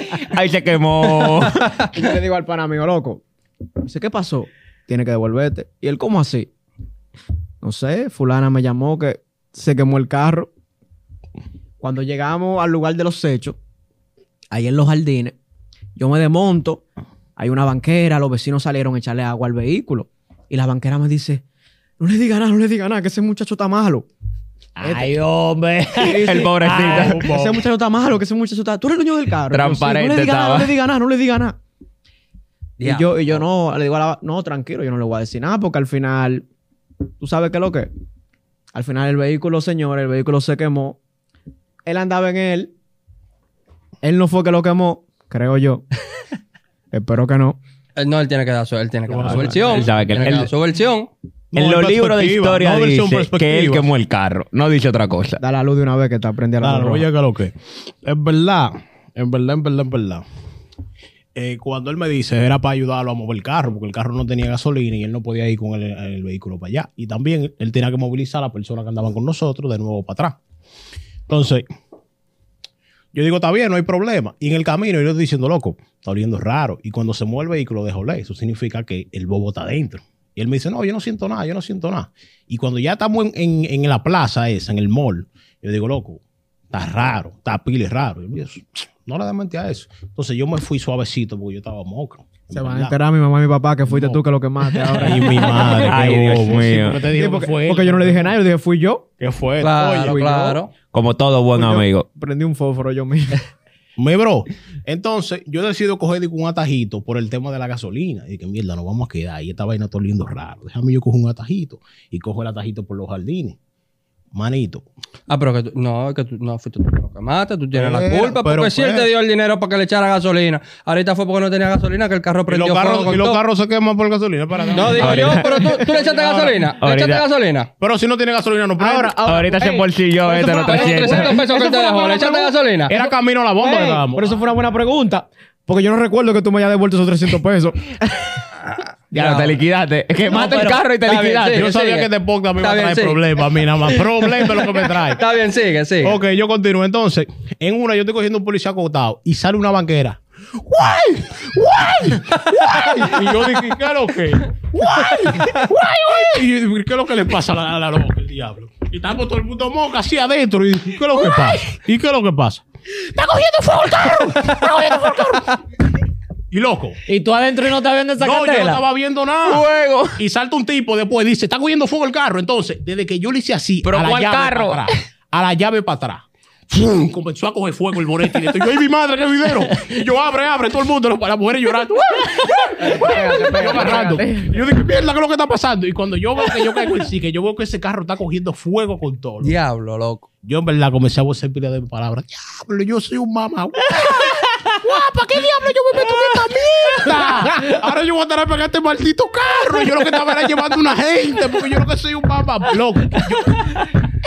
¡Ay, se quemó! y yo le digo al pana mío, loco. Dice, ¿qué pasó? Tiene que devolverte. Y él, ¿cómo así? No sé, fulana me llamó que se quemó el carro. Cuando llegamos al lugar de los hechos, ahí en los jardines, yo me desmonto, hay una banquera, los vecinos salieron a echarle agua al vehículo. Y la banquera me dice, no le diga nada, no le diga nada, que ese muchacho está malo. Ay, hombre. el pobrecito. Ese muchacho está malo, que ese muchacho está... Tú eres el dueño del carro. Transparente no le diga nada, no le diga nada, no le diga nada. Y yo, y yo no, le digo a la, no, tranquilo, yo no le voy a decir nada porque al final, ¿tú sabes qué es lo que? es? Al final el vehículo, señor, el vehículo se quemó. Él andaba en él. Él no fue que lo quemó, creo yo. Espero que no. Él no, él tiene que dar su, él tiene que dar su versión. él sabe que tiene él- dar su versión. En los libros de historia no dice que él quemó el carro. No dice otra cosa. Da la luz de una vez que está prendida la Claro, oye, que lo que. Es verdad, en verdad, en verdad, en verdad. Eh, cuando él me dice, era para ayudarlo a mover el carro, porque el carro no tenía gasolina y él no podía ir con el, el vehículo para allá. Y también él tenía que movilizar a las personas que andaban con nosotros de nuevo para atrás. Entonces, yo digo, está bien, no hay problema. Y en el camino yo estoy diciendo, loco, está oliendo raro. Y cuando se mueve el vehículo de eso significa que el bobo está adentro. Y él me dice, no, yo no siento nada, yo no siento nada. Y cuando ya estamos en, en- en la plaza esa, en el mall, yo digo, loco, está raro, está pile raro. Y él me dice, no le des mente a eso. Entonces yo me fui suavecito porque yo estaba mocro. Se van a enterar mi mamá y mi papá que fuiste No. tú que lo quemaste ahora. Ay, mi madre, qué Ay, Dios. Sí, mío. pero te Sí, digo que porque, fue él. porque yo no le dije nada, yo le dije, fui yo. ¿Qué fue? Claro, Oye, claro. Como todo buen Fui yo. amigo. Prendí un fósforo yo mismo. Me bro. Entonces, yo decido coger digo, un atajito por el tema de la gasolina. Y que mierda, nos vamos a quedar. Y esta vaina está oliendo raro. Déjame yo cojo un atajito. Y cojo el atajito por los jardines. Manito. Ah, pero que tú, no, es que tú no fuiste tú que lo quemaste, tú tienes la culpa, pero porque si él pues- te dio el dinero para que le echara gasolina. Ahorita fue porque no tenía gasolina que el carro Y prendió los, fuego carros, y los carros se queman por gasolina. Para acá. No, digo yo, pero tú, tú le echaste gasolina. ¿Le echaste gasolina? Pero si no tiene gasolina, no prende. Ahorita se embolsilló este los Pero esos 300 300. pesos que él te dejó, ¿le echaste gasolina? Era camino a la bomba que Ey, estábamos. pero eso fue una buena pregunta. Porque yo no recuerdo que tú me hayas devuelto esos 300 pesos. Ya, te liquidaste. Quemaste el pero- carro y te bien, liquidaste. Yo sabía sigue. que este podcast me iba a bien, traer sigue. problemas a mí nada más. Problemas es lo que me trae. Está bien, sigue, sigue. Ok, yo continúo. Entonces, en una yo estoy cogiendo un policía acotado y sale una banquera. ¡Guay! ¡Guay! ¡Guay! Y yo dije, ¿qué es lo que? ¡Guay! ¡Guay! ¡Guay! Y yo dije, ¿qué es lo que le pasa a la, a la loca, el diablo? Y estamos todo el mundo moca así adentro. Y dije, ¿qué es lo que pasa? ¿Y qué es lo que pasa? ¡Está cogiendo fuego el carro! ¡Está cogiendo fuego el carro! Y loco. Y tú adentro y no estás viendo esa No, yo no estaba viendo nada. Fuego. Y salta un tipo después, dice, está cogiendo fuego el carro. Entonces, desde que yo le hice así, ¿Pero a la llave carro? para atrás, a la llave para atrás. ¡fum! Comenzó a coger fuego el bonete. Y yo, ¡ay, mi madre, qué video! Y yo, abre, abre, todo el mundo, las las mujeres llorando. Yo agarrando. Y yo dije, mierda, ¿qué es lo que está pasando? Y cuando yo veo que yo caigo en sí, que yo veo que ese carro está cogiendo fuego con todo. Diablo, loco. Yo en verdad comencé a vocer pila de palabras. Diablo, yo soy un mamá. Guapa, ¿qué diablo yo me meto en esta mierda? Ahora yo voy a estar a pegar este maldito carro. Y yo lo que estaba era llevando una gente, porque yo lo que soy un. Yo-